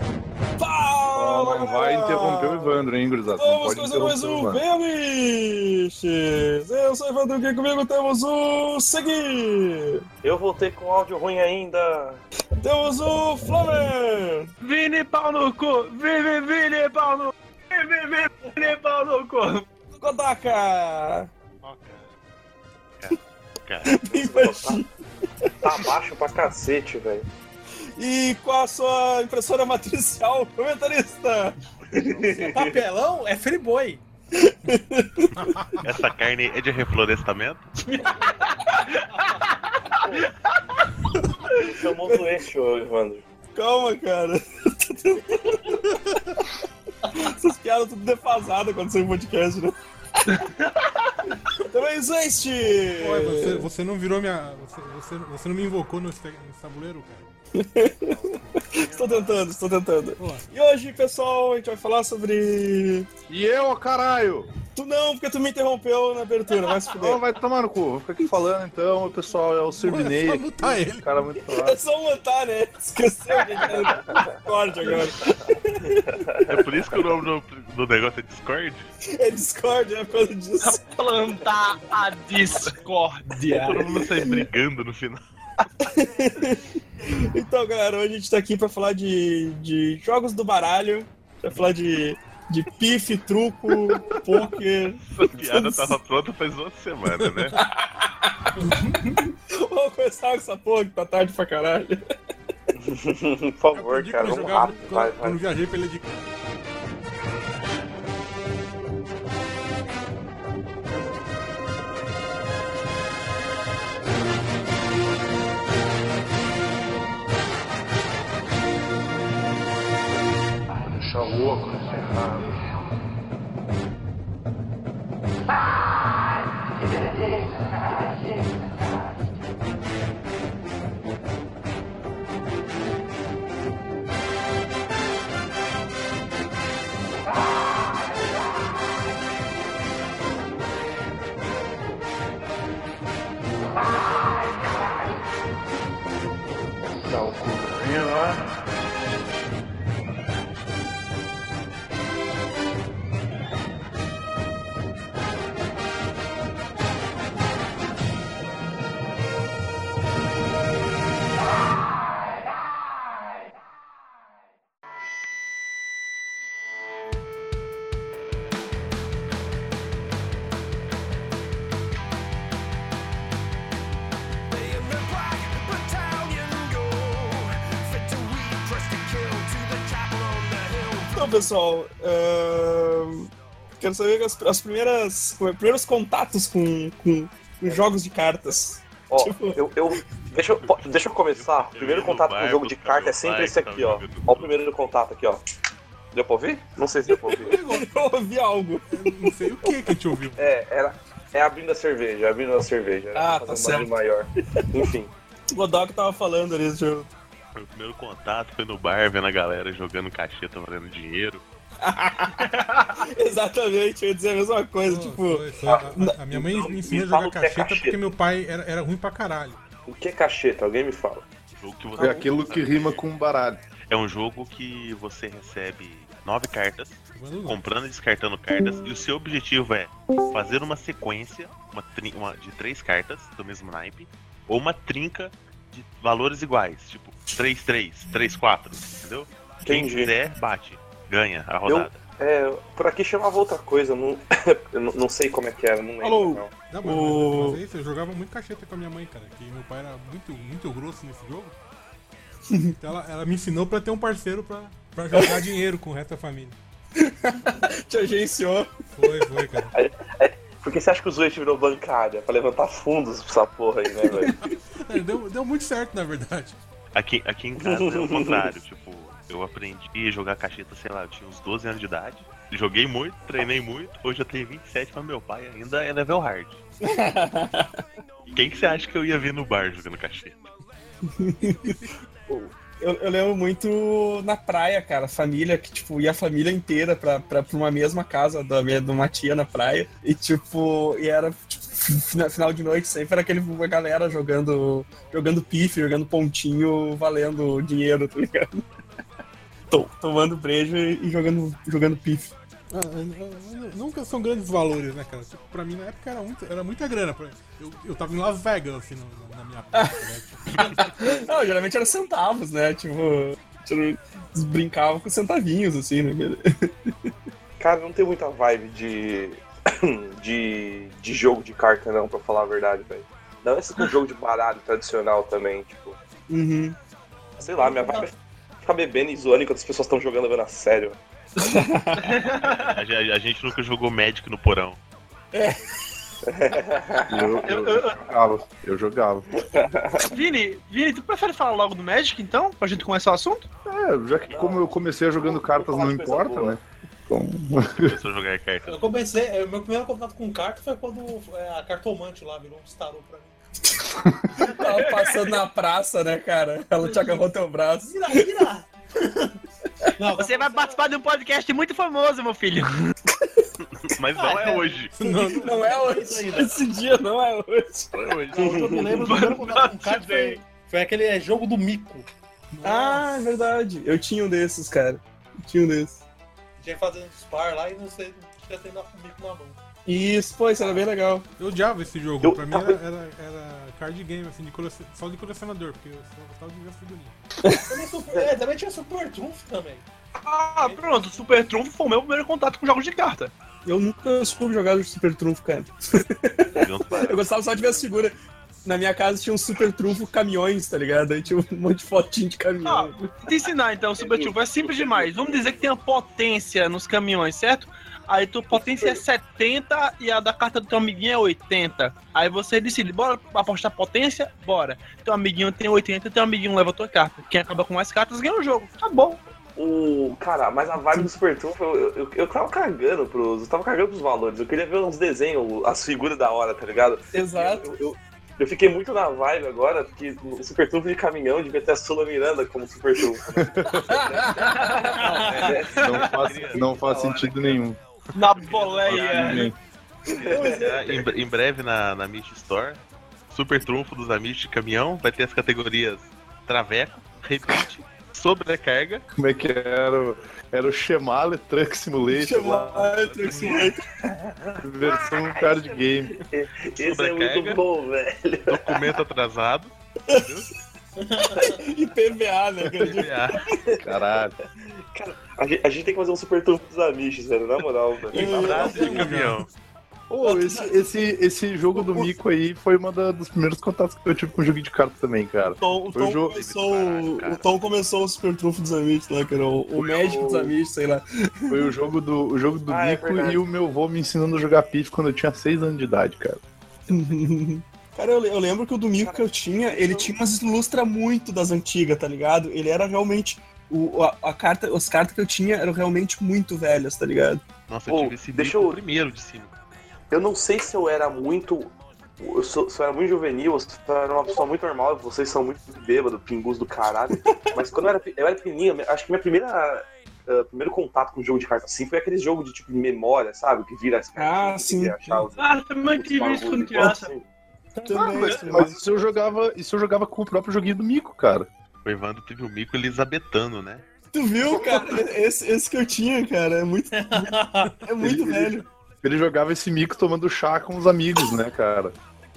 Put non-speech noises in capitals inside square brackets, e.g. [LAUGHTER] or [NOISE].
Fala, não vai interromper o Evandro, hein, gurizada? Não Vamos pode fazer mais um. Vemiches! Eu sou o Evandro, aqui comigo temos o Segui! Eu voltei com áudio ruim ainda. Temos o Flamer! Vini pau no cu! Vini, Vini pau no Vini, Vini, Vini pau no cu! Kodaka! Cara. [LAUGHS] Tá baixo pra cacete, velho. E com a sua impressora matricial, [LAUGHS] comentarista! Papelão é friboi. essa carne é de reflorestamento? Famoso eixo, Evandro. Calma, cara. Essas piadas tudo defasadas quando sai um podcast, né? Também existe! Ué, você, você não virou minha. Você, você, você não me invocou no, este- no tabuleiro, cara. [LAUGHS] Estou tentando, estou tentando. E hoje, pessoal, a gente vai falar sobre. E eu, caralho? Tu não, porque tu me interrompeu na abertura, vai se Não, [LAUGHS] fuder. vai tomar no cu. Vou ficar aqui falando então, pessoal. É o Sirvinei. é só aqui. mutar ele. Cara muito [LAUGHS] É claro. só mutar, né? Esqueceu que corte agora. É por isso que o nome do, do negócio é Discord? É Discord, é por causa disso. Plantar a discórdia! Todo mundo sai brigando no final. [LAUGHS] Então, galera, hoje a gente tá aqui pra falar de, de jogos do baralho, pra falar de, de pife, truco, poker. Essa piada tava pronta faz uma semana, né? [LAUGHS] Vamos começar com essa porra que tá tarde pra caralho. Por favor, cara, vamos rápido, quando, vai, vai. eu viajei pra ilha de. Deixa louco. Dá pessoal, ahn, quero saber as, as primeiras, os primeiros contatos com, com, com jogos de cartas. Ó, Tipo- eu, eu, deixa, eu, deixa eu começar. O primeiro contato com o jogo de carta é sempre esse aqui, ó. Ó o primeiro contato aqui, ó. Deu pra ouvir? Não sei se deu pra ouvir. [LAUGHS] Eu ouvi algo. Eu não sei o que que a gente ouviu. É, era, é abrindo a cerveja, abrindo a cerveja. Ah, tá certo. maior. Enfim. O Godok tava falando ali, deixa Meu primeiro contato foi no bar, vendo a galera jogando cacheta, valendo dinheiro. [LAUGHS] Exatamente, eu ia dizer a mesma coisa, Pô, tipo. foi- foi- a, a- a minha mãe me ensinou a jogar o que é cacheta cacheta. porque meu pai era, era ruim pra caralho. O que é cacheta? Alguém me fala. Jogo que você É aquilo que rima com baralho. É um jogo que você recebe nove cartas, comprando e descartando cartas, e o seu objetivo é fazer uma sequência uma uma- de três cartas do mesmo naipe, ou uma trinca de valores iguais, tipo 3-3, 3-4, entendeu? Quem Entendi. fizer, bate, ganha a rodada. É, por aqui chamava outra coisa, não, [LAUGHS] eu não, não sei como é que era, não lembro. Alô? não. Não, mas, O- mas é isso, eu jogava muito cacheta com a minha mãe, cara. Que meu pai era muito, muito grosso nesse jogo. [LAUGHS] Então ela, ela me ensinou pra ter um parceiro pra, pra jogar [LAUGHS] dinheiro com o resto da família. Te agenciou. Foi, foi, cara. Por que você acha que o Zuete virou bancária? Pra levantar fundos pra essa porra aí, né, velho? É, Deu, deu muito certo, na verdade. Aqui, aqui em casa é o contrário, [LAUGHS] tipo, eu aprendi a jogar cacheta, sei lá, eu tinha uns 12 anos de idade. Joguei muito, treinei muito, hoje eu tenho 27, mas meu pai ainda é level hard. [LAUGHS] Quem que você acha que eu ia ver no bar jogando cacheta? [LAUGHS] Eu, eu lembro muito na praia, cara, família, que, tipo, ia a família inteira pra, pra, pra uma mesma casa da minha, de uma tia na praia. E, tipo, e era tipo, final de noite sempre era aquele a galera jogando jogando pife, jogando pontinho, valendo dinheiro, tá ligado? [LAUGHS] To- Tomando brejo e jogando, jogando pife. Ah, Nunca são grandes valores, né, cara? Tipo, pra mim na época era, muito, era muita grana. Eu, eu tava em Las Vegas, assim, no- na minha parte, né? [LAUGHS] Tipo, Não, geralmente era centavos, né? Tipo, tipo, brincava com centavinhos, assim, né? Cara, não tem muita vibe de. [COUGHS] de. de jogo de carta, não, pra falar a verdade, velho. Não, esse com jogo de baralho tradicional também, tipo. Uhum. Sei lá, minha vibe é ficar bebendo e zoando enquanto as pessoas estão jogando levando a sério. A, a gente nunca jogou Magic no porão. Eu, eu jogava. Eu jogava. Vini, Vini, tu prefere falar logo do Magic então? Pra gente começar o assunto? É, já que como eu comecei jogando cartas não importa, né? Começou a jogar cartas. Eu comecei, é, o meu primeiro contato com carta foi quando é, a cartomante lá virou um starou pra mim. [LAUGHS] Tava passando na praça, né, cara? Ela te agarrou teu braço. Vira, vira! Não, Você vai participar de um podcast muito famoso, meu filho. [LAUGHS] Mas não é hoje. não, Não é hoje. Esse dia não é hoje. Não é hoje. Não, eu me lembro do primeiro contato com carta foi, foi aquele é, jogo do mico. Ah, é verdade. Eu tinha um desses, cara. Eu tinha um desses. Tinha que fazer uns par lá e não sei, tinha que dar mico na mão. Isso, pô, isso era bem legal. Eu odiava esse jogo. Eu pra mim era, era, era card game, assim, de colecion... só de colecionador, porque eu só gostava de ver as figurinhas. [LAUGHS] Também, super, é, também tinha Super Trunfo também. Ah, pronto, o Super Trunfo foi o meu primeiro contato com jogos de carta. Eu nunca soube jogar Super Trunfo, cara. [LAUGHS] Eu gostava só de ver as figuras. Na minha casa tinha um Super Trunfo caminhões, tá ligado? Aí tinha um monte de fotinho de caminhão. Vou te ensinar então, o Super Trunfo. É simples demais. Vamos dizer que tem a potência nos caminhões, certo? Aí tua potência é 70 e a da carta do teu amiguinho é 80. Aí você decide, bora apostar potência? Bora. Teu amiguinho tem 80 teu amiguinho leva a tua carta. Quem acaba com mais cartas ganha o jogo. Tá bom. O. Cara, mas a vibe do Super Trunfo, eu, eu, eu tava cagando pros. Eu tava cagando pros valores. Eu queria ver uns desenhos, as figuras da hora, tá ligado? Exato. Eu, eu, eu fiquei muito na vibe agora, porque o Super Trunfo de caminhão devia ter a Sula Miranda como Super Trunfo. né? não faz, não faz sentido nenhum. Na boleia. Em, em breve na, na Mish Store, Super Trunfo dos Amish de caminhão, vai ter as categorias Traveco, Repeat, Sobrecarga, Como é que era? o- Era o Shemale Truck Simulator lá, versão card game. Esse é Sobrecarga. muito bom, velho. documento atrasado, E PVA, né? cara? PA, Caralho. A gente, a gente tem que fazer um Super Trunfo dos Amish, velho, na moral, velho. frase de caminhão. Pô, esse, esse, esse jogo do Mico aí foi um dos primeiros contatos que eu tive com o jogo de carta também, cara. O Tom, o o Tom jogo- começou, o Tom começou o Super Trunfo dos Amish lá, cara. O, o Magic dos Amish, sei lá. Foi o jogo do, o jogo do Ah, é Mico verdade. e o meu avô me ensinando a jogar pif quando eu tinha 6 anos de idade, cara. [LAUGHS] Cara, eu, eu lembro que o domingo que eu tinha, ele tinha umas ilustras muito das antigas, tá ligado? Ele era realmente. O, a, a carta, as cartas que eu tinha eram realmente muito velhas, tá ligado? Nossa, eu Ô, tive esse deixa eu- primeiro de cima. Eu não sei se eu era muito. Eu sou- se eu era muito juvenil, ou se eu era uma pessoa muito normal, vocês são muito bêbado, pingus do caralho. [LAUGHS] Mas quando eu era, eu era pequenininho, acho que minha primeira. ah, primeiro contato com o jogo de carta assim foi aquele jogo de tipo de memória, sabe? Que vira as Ah, que sim. achar os- Ah, também tive isso quando criança. Assim. Também, mas, também. mas isso eu jogava. Isso eu jogava com o próprio joguinho do Mico, cara. O Evandro teve o mico elisabetano, né? Tu viu, cara? Esse, esse que eu tinha, cara, é muito. [LAUGHS] É muito velho. Ele jogava esse mico tomando chá com os amigos, né, cara?